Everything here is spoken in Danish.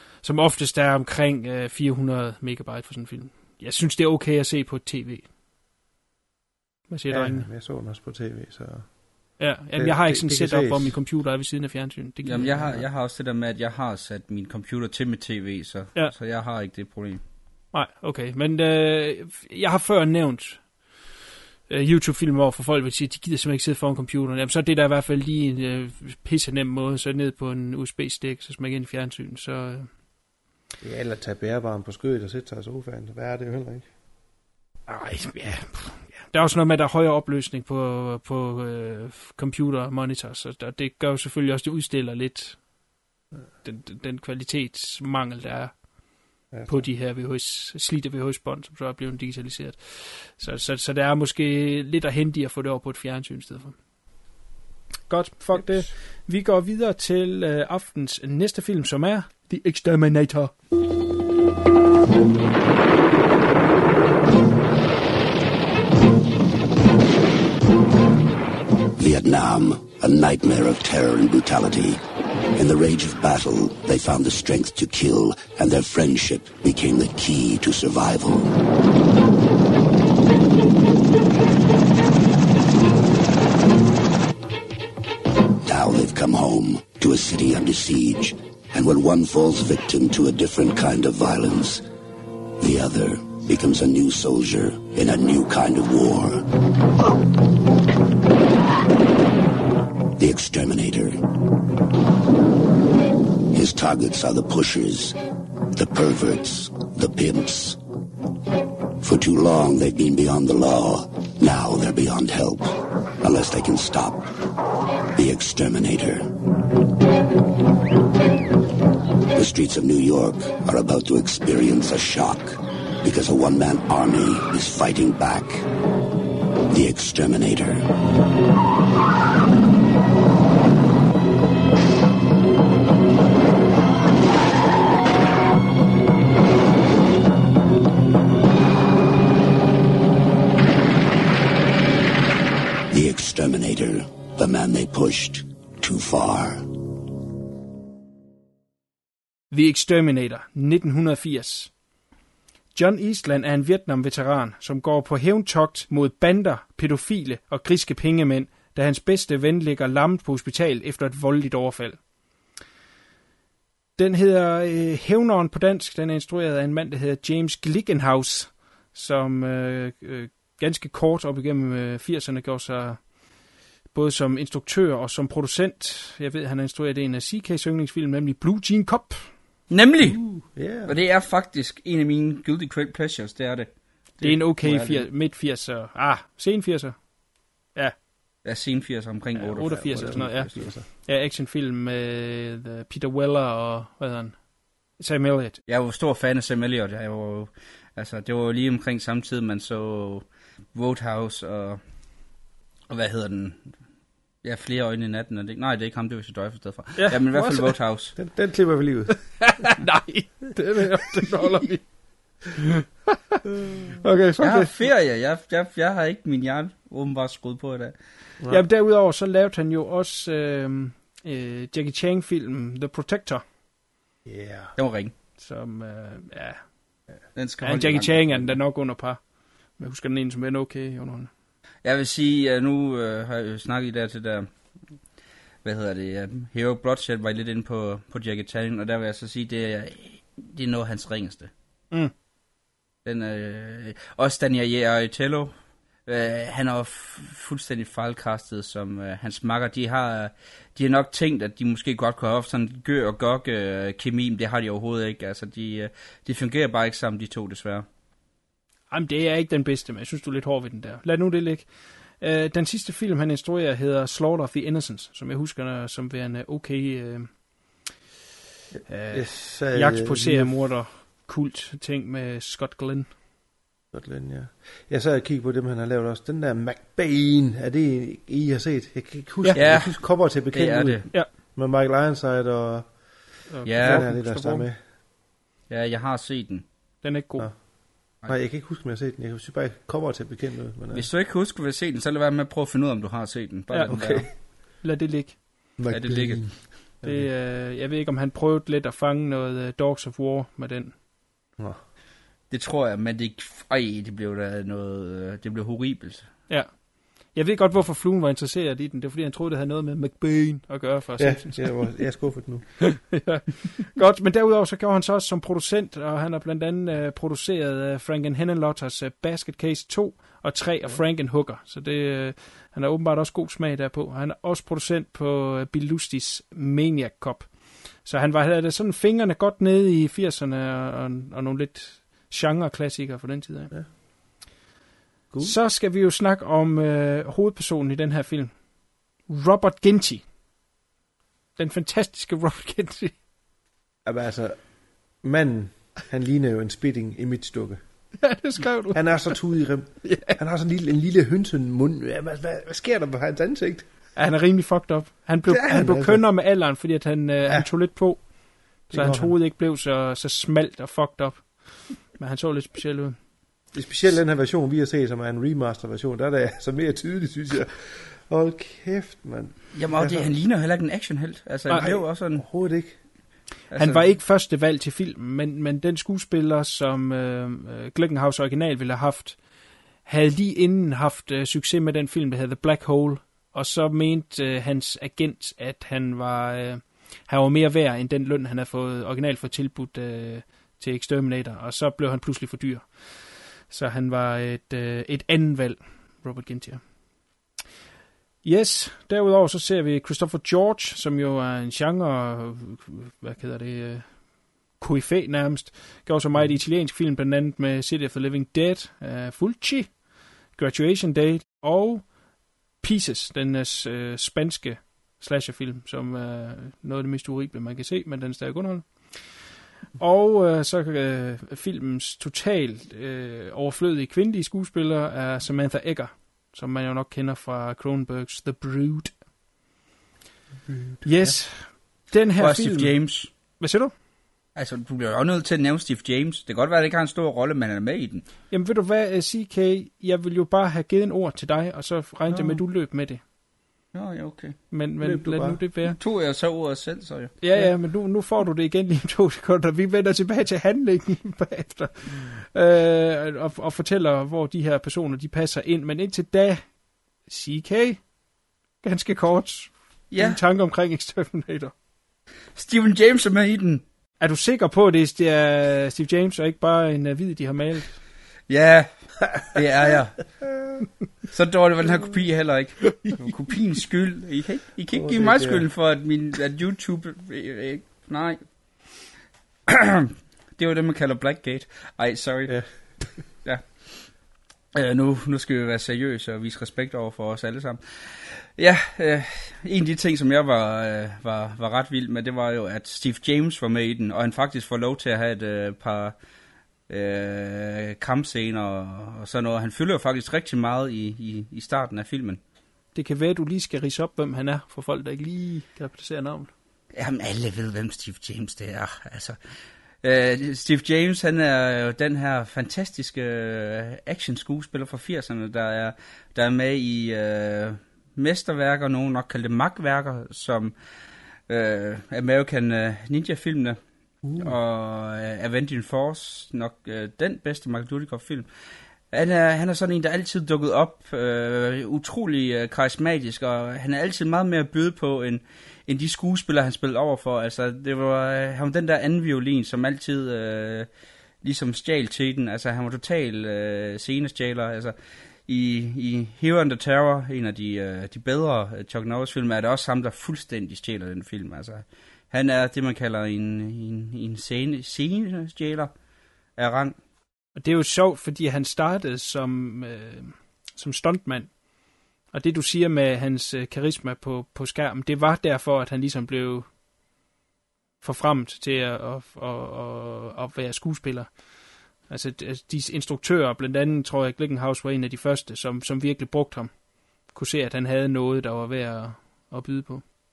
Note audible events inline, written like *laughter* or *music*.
Som oftest er omkring øh, 400 megabyte for sådan en film. Jeg synes, det er okay at se på tv. Hvad siger ja, Ja, drengene? jeg så den også på tv, så... Ja, jamen, jeg har ikke sådan det et kan setup, ses. hvor min computer er ved siden af fjernsynet. Det Jamen, jeg ikke. har, jeg har også det der med, at jeg har sat min computer til mit tv, så, Ja. så jeg har ikke det problem. Nej, okay. Men øh, jeg har før nævnt øh, YouTube-film, hvor for folk vil sige, at de gider simpelthen ikke sidde foran computeren. Jamen, så er det der i hvert fald lige en øh, pisse nem måde. Så ned på en USB-stik, så smækker ind i fjernsyn. Så øh, Ja, eller tage bærbaren på skødet og sætte sig i sofaen. Hvad er det jo heller ikke? ej, ja, pff, ja. Der er også noget med, at der er højere opløsning på, på øh, computer monitors, så der, det gør jo selvfølgelig også, det udstiller lidt den, den, den kvalitetsmangel, der er Ja, på de her VHS, slidte VHS-bånd, som så er blevet digitaliseret. Så, så, så der er måske lidt at hente i at få det over på et fjernsyn i stedet for. Godt, fuck det. Vi går videre til øh, aftens næste film, som er The Exterminator. Vietnam, a nightmare of terror and brutality. In the rage of battle, they found the strength to kill, and their friendship became the key to survival. Now they've come home to a city under siege, and when one falls victim to a different kind of violence, the other becomes a new soldier in a new kind of war. The exterminator. His targets are the pushers, the perverts, the pimps. For too long they've been beyond the law. Now they're beyond help. Unless they can stop the exterminator. The streets of New York are about to experience a shock because a one-man army is fighting back. The exterminator. Exterminator, the man they pushed too far. The Exterminator, 1980. John Eastland er en Vietnam-veteran, som går på hævntogt mod bander, pædofile og griske pengemænd, da hans bedste ven ligger lammet på hospital efter et voldeligt overfald. Den hedder øh, Hævneren på dansk. Den er instrueret af en mand, der hedder James Glickenhaus, som øh, øh, ganske kort op igennem øh, 80'erne gjorde sig både som instruktør og som producent. Jeg ved, han har instrueret en af CK's yndlingsfilm, nemlig Blue Jean Cop. Nemlig! Uh, yeah. Og det er faktisk en af mine guilty pleasures, det er det. Det er en okay fir- midt 80'er. Ah, sen 80'er. Ja, Ja, sen 80 omkring Ja, 88. 88 eller sådan noget, ja. Ja, actionfilm med uh, Peter Weller og, hvad hedder han? Sam Elliott. Jeg var stor fan af Sam Elliott. Jeg var, altså, det var jo lige omkring samtidig, man så Roadhouse og, og hvad hedder den? Ja, flere øjne i natten. Er det, nej, det er ikke ham, det var så Drive stedet fra. Ja, Ja, ja, men i hvert fald. Roadhouse. Den, den klipper vi lige ud. *laughs* Nej, det, det holder vi. *laughs* okay, så Jeg har det. ferie. Jeg, jeg, jeg har ikke min hjerne åbenbart skruet på i dag. Jamen, derudover så lavede han jo også øh, øh, Jackie Chan-filmen The Protector, Yeah. Den var ringe. som, øh, ja, Den skal ja Jackie. Chan er den der nok under par. Men jeg husker den ene som en okay under Jeg vil sige, at nu øh, har jeg snakket i der til der, hvad hedder det, uh, Hero Bloodshed var lidt inde på, på Jackie Chan, og der vil jeg så sige, det er, det er noget af hans ringeste. Mm. Den, øh, også Daniel Aritello, øh, han er fuldstændig fejlkastet som øh, hans makker. De har, de har nok tænkt, at de måske godt kunne have haft sådan gør og gok øh, kemi, men det har de overhovedet ikke. Altså, de, øh, de fungerer bare ikke sammen, de to desværre. Jamen, det er ikke den bedste, men jeg synes, du er lidt hård ved den der. Lad nu det ligge. Øh, den sidste film, han instruerer, hedder Slaughter of the Innocents, som jeg husker som værende okay øh, øh, Jeg sad, jagt på øh, seriemorder kult ting med Scott Glenn. Scotland, ja. Jeg sad og kiggede på dem, han har lavet også. Den der McBain, er det I har set? Jeg kan ikke huske, Ja. jeg synes, kommer til bekendt Det er ud. det. Ja. Med Michael Ironside og Ja, den her, det der med. Ja, jeg har set den. Den er ikke god. Nå. Nej, jeg kan ikke huske, om jeg har set den. Jeg synes bare, jeg kommer til bekendt ud. Men, Hvis du ikke husker, at have set den, så lad være med at prøve at finde ud af, om du har set den. Bare Ja, lad den okay. være. Lad det ligge. uh, Ja, det ligger. Det, øh, jeg ved ikke, om han prøvede lidt at fange noget øh, Dogs of War med den. Det tror jeg, men det, ej, det blev da noget, øh, det blev horribelt. Ja. Jeg ved godt, hvorfor fluen var interesseret i den. Det er, fordi han troede, det havde noget med McBain at gøre for Ja, Simpsons. jeg, var, jeg er skuffet nu. *laughs* ja. Godt, men derudover så gjorde han så også som producent, og han har blandt andet uh, produceret uh, Franken Henenlotters uh, Basket Case 2 og 3 og Frankenhooker. Så det, uh, han har åbenbart også god smag derpå. Han er også producent på uh, Bill Lustis Maniac Cop. Så han var havde sådan fingrene godt nede i 80'erne og, og, og nogle lidt genre-klassikere for den tid af. Ja. Cool. Så skal vi jo snakke om uh, hovedpersonen i den her film. Robert Ginty. Den fantastiske *laughs* Robert Ginty. Aber altså, manden, han ligner jo en spitting image-dukke. Ja, det skrev du. Han er så tudet i rem. yeah. Han har sådan en lille, en lille hønsen mund. Ja, hvad, hvad, hvad, sker der på hans ansigt? Ja, han er rimelig fucked up. Han blev, han han blev altså. kønnere med alderen, fordi at han, øh, ja. han tog lidt på. Så hans han. hoved ikke blev så, så smalt og fucked up. Men han så lidt speciel ud. Er specielt den her version, vi har set, som er en remaster-version. Der er det altså mere tydeligt, synes jeg. Hold kæft, mand. Jamen, og det, han ligner heller ikke en actionhelt. Altså, Nej. det er jo også sådan... Overhovedet ikke. Altså, Han var ikke første valg til filmen, men, men den skuespiller, som øh, øh, Glickenhaus original ville have haft, havde lige inden haft øh, succes med den film, der hedder The Black Hole. Og så mente øh, hans agent, at han var, øh, han var mere værd end den løn, han havde fået originalt fået tilbudt øh, til Exterminator. Og så blev han pludselig for dyr. Så han var et, øh, et andet valg, Robert Gintier. Yes, derudover så ser vi Christopher George, som jo er en genre, hvad hedder det, øh, koryfæ nærmest. Gjorde så meget italiensk film, blandt andet med City of the Living Dead, uh, Fulci, Graduation Date og Pieces, den uh, spanske slasherfilm, som er noget af det mest horrible, man kan se, men den er stadig underholdende. Og uh, så uh, filmens totalt uh, overflødige kvindelige skuespiller er Samantha Egger, som man jo nok kender fra Cronenbergs The Brood. Yes, den her Og film... Steve James. Hvad siger du? Altså, du bliver jo også nødt til at nævne Steve James. Det kan godt være, at det ikke har en stor rolle, men han er med i den. Jamen ved du hvad, øh, CK, jeg vil jo bare have givet en ord til dig, og så regnede jeg med, at du løb med det. Nå, ja, okay. Men, men lad bare. nu det være. Nu tog jeg så ordet selv, så jo. Ja, ja, men nu, nu får du det igen lige om to *laughs* sekunder. Vi vender tilbage til handlingen *laughs* bagefter. Øh, og, og fortæller, hvor de her personer, de passer ind. Men indtil da, CK, ganske kort. Ja. En tanke omkring Exterminator. Steven James er med i den. Er du sikker på, at det er Steve James, og ikke bare en uh, hvid, de har malet? Ja, det er jeg. *laughs* Så dårlig var den her kopi heller ikke. Det var kopiens skyld. I kan ikke, I kan ikke Åh, give mig skylden for, at, min, at YouTube... øh, øh, Nej. det var det, man kalder Blackgate. Ej, sorry. Ja. ja. Uh, nu, nu skal vi være seriøse og vise respekt over for os alle sammen. Ja, uh, en af de ting, som jeg var, uh, var, var ret vild med, det var jo, at Steve James var med i den, og han faktisk får lov til at have et uh, par uh, kampscener og, og sådan noget. Han fylder jo faktisk rigtig meget i, i, i starten af filmen. Det kan være, at du lige skal rise op, hvem han er, for folk, der ikke lige kan placere navnet. Jamen, alle ved, hvem Steve James det er. Altså, øh, Steve James, han er jo den her fantastiske øh, action-skuespiller fra 80'erne, der er, der er med i øh, mesterværker, nogen nok kalder det magtværker, som øh, American øh, Ninja-filmene, uh. og øh, uh, Avenging Force, nok uh, den bedste Michael Dudikoff-film. Han er, han er sådan en, der altid dukket op, øh, utrolig øh, karismatisk, og han er altid meget mere at byde på, end, end de skuespillere, han spillede over for. Altså, det var, øh, han var den der anden violin, som altid øh, ligesom stjal til den. Altså, han var total øh, scenestjæler. Altså, i, i Hero and the Terror, en af de, øh, de bedre øh, Chuck Norris-film, er det også ham, der fuldstændig stjæler den film. Altså, han er det, man kalder en, en, en scene, scenestjæler af rang. Og det er jo sjovt, fordi han startede som, øh, som stuntmand. Og det du siger med hans øh, karisma på, på skærmen, det var derfor, at han ligesom blev forfremt til at, at, at, at, at være skuespiller. Altså, altså de instruktører, blandt andet tror jeg, Glickenhaus var en af de første, som, som virkelig brugte ham. Kunne se, at han havde noget, der var værd at, at byde på.